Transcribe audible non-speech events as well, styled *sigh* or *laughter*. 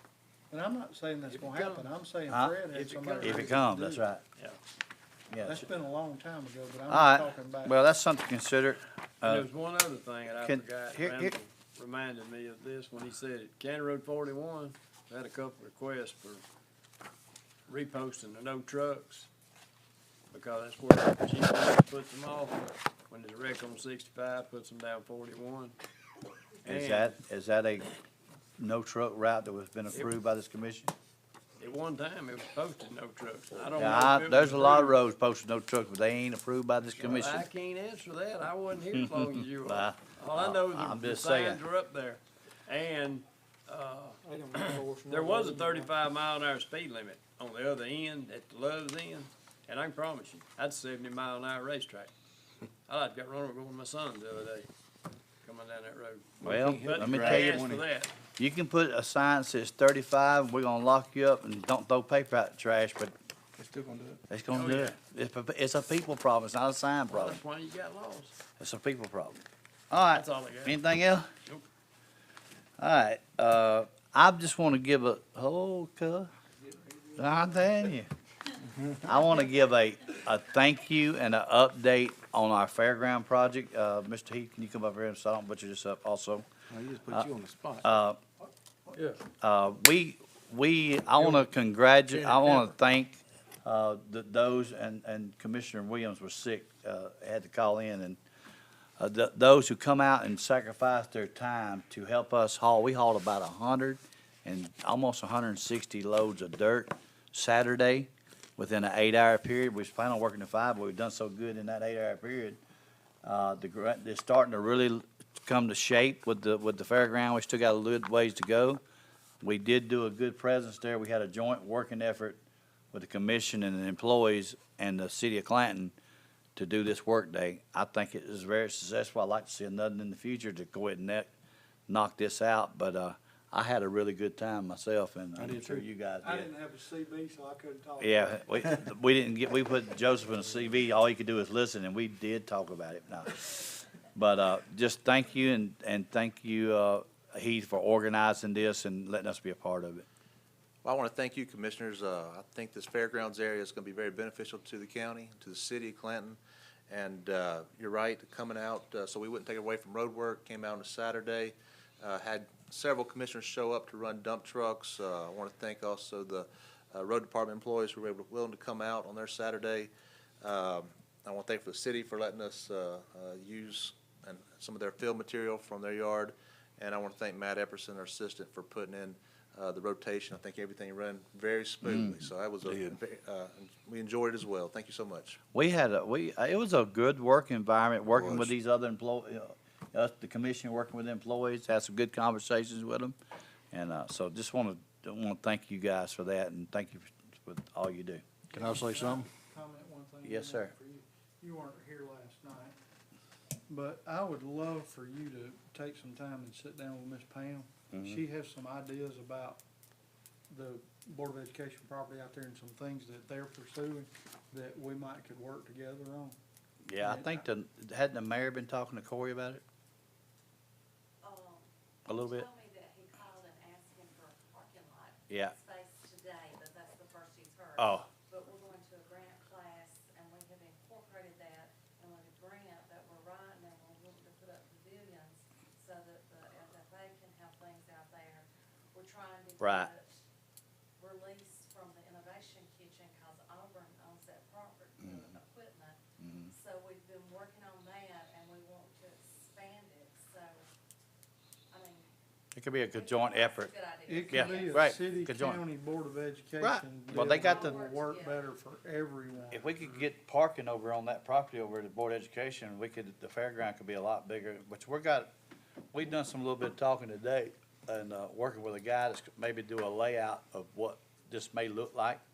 And I'm not saying that's gonna happen, I'm saying Huh? Fred If had it somebody. If ready it to comes, do that's it. right. Yeah. Yeah. That's been a long time ago, but I'm All not right, talking about. well, that's something to consider. And Uh, there's one other thing that I can- forgot, here- here- Randall reminded me of this when he said it, County Road forty-one, had a couple requests for reposting the no trucks, because that's where the Chief Judge puts them off, when there's a wreck on sixty-five, puts them down forty-one. Is And that, is that a no truck route that was been approved by this commission? At one time, it was posted no trucks, I don't know. Yeah, if I- it there's was a lot of approved. roads posted no trucks, but they ain't approved by this commission. I can't answer that, I wasn't here as long *laughs* as you were. Nah, All I know, I'm the- the just saying. signs were up there, and, uh, I don't know. There was a thirty-five mile an hour speed limit on the other end, at the Love's end, and I can promise you, that's a seventy mile an hour racetrack. I like got run over with my son the other day, coming down that road. Well, But let me you tell you, asked for that, You can put a sign that says thirty-five, we're gonna lock you up and don't throw paper out the trash, but They're still gonna do it. it's gonna Oh, do yeah. it. It's, a- it's a people problem, it's not a sign well, problem, that's why you got lost. it's a people problem. All right, That's all I got. anything else? Nope. All right, uh, I just wanna give a, oh, cuz, I'm telling you. I wanna give a, a thank you and an update on our fairground project. Uh, Mr. Heath, can you come up here and so I don't butcher this up also? No, you just put you on the spot. Uh, Yeah. uh, we, we, I want to congratulate, I want to thank, uh, th- those, and, and Commissioner Williams was sick, uh, had to call in, and, uh, th- those who come out and sacrifice their time to help us haul, we hauled about a hundred and, almost hundred and sixty loads of dirt Saturday within an eight-hour period. We was planning on working to five, but we've done so good in that eight-hour period. Uh, the, gr- they're starting to really come to shape with the, with the fairground. We still got a little ways to go. We did do a good presence there. We had a joint working effort with the commission and the employees and the city of Clanton to do this work day. I think it is very successful. I'd like to see another in the future to go ahead and net, knock this out, but, uh, I had a really good time myself and I I'm did sure too. you guys I did. didn't have a CB, so I couldn't talk. Yeah, we, we didn't get, we put Joseph in a CV, all he could do was listen, and we did talk about it, no. But, uh, just thank you and, and thank you, uh, Heath for organizing this and letting us be a part of it. Well, I want to thank you, Commissioners. Uh, I think this fairgrounds area is going to be very beneficial to the county, to the city of Clanton. And uh, you're right, coming out, uh, so we wouldn't take it away from road work, came out on a Saturday, uh, had several commissioners show up to run dump trucks. Uh, I want to thank also the uh, road department employees who were able, willing to come out on their Saturday. Um, I want to thank the city for letting us uh, uh, use and some of their field material from their yard. And I want to thank Matt Epperson, our assistant, for putting in uh, the rotation. I think everything ran very smoothly, so that was, a did. ve- uh, we enjoyed it as well. Thank you so much. We had a, we, it was a good work environment, working with was. these other employees, us, the commission, working with employees, had some good conversations with them. And, uh, so just wanna, wanna thank you guys for that and thank you for for all you do. Can I say something? Comment one thing. Yes, on that sir. for you. You weren't here last night, but I would love for you to take some time and sit down with Miss Pam. Mm-hmm. She has some ideas about the Board of Education property out there and some things that they're pursuing that we might could work together on. Yeah, I think the, hadn't the mayor been talking to Corey about it um, a little he bit? told me that he called and asked him for a parking lot Yeah. space today, but that's the first he's heard. Oh, But we're going to a grant class, and we have incorporated that, and with a grant that we're writing, and we're looking to put up pavilions so that the FFA can have things out there. We're trying to Right. get release from the Innovation Kitchen, cause Auburn owns that property, the Mm-hmm. equipment. So we've been working on that, and we want to expand it, so, I mean. it could be a we good think joint that's a effort. Good idea. It Yeah, could be a right, city, could join. county, Board of Education. Well, deal they got that the- will Work Yeah. better for everyone. If we could get parking over on that property over at the Board of Education, we could, the fairground could be a lot bigger, which we're got, we've done some little bit of talking today and, uh, working with a guy that's maybe do a layout of what this may look like.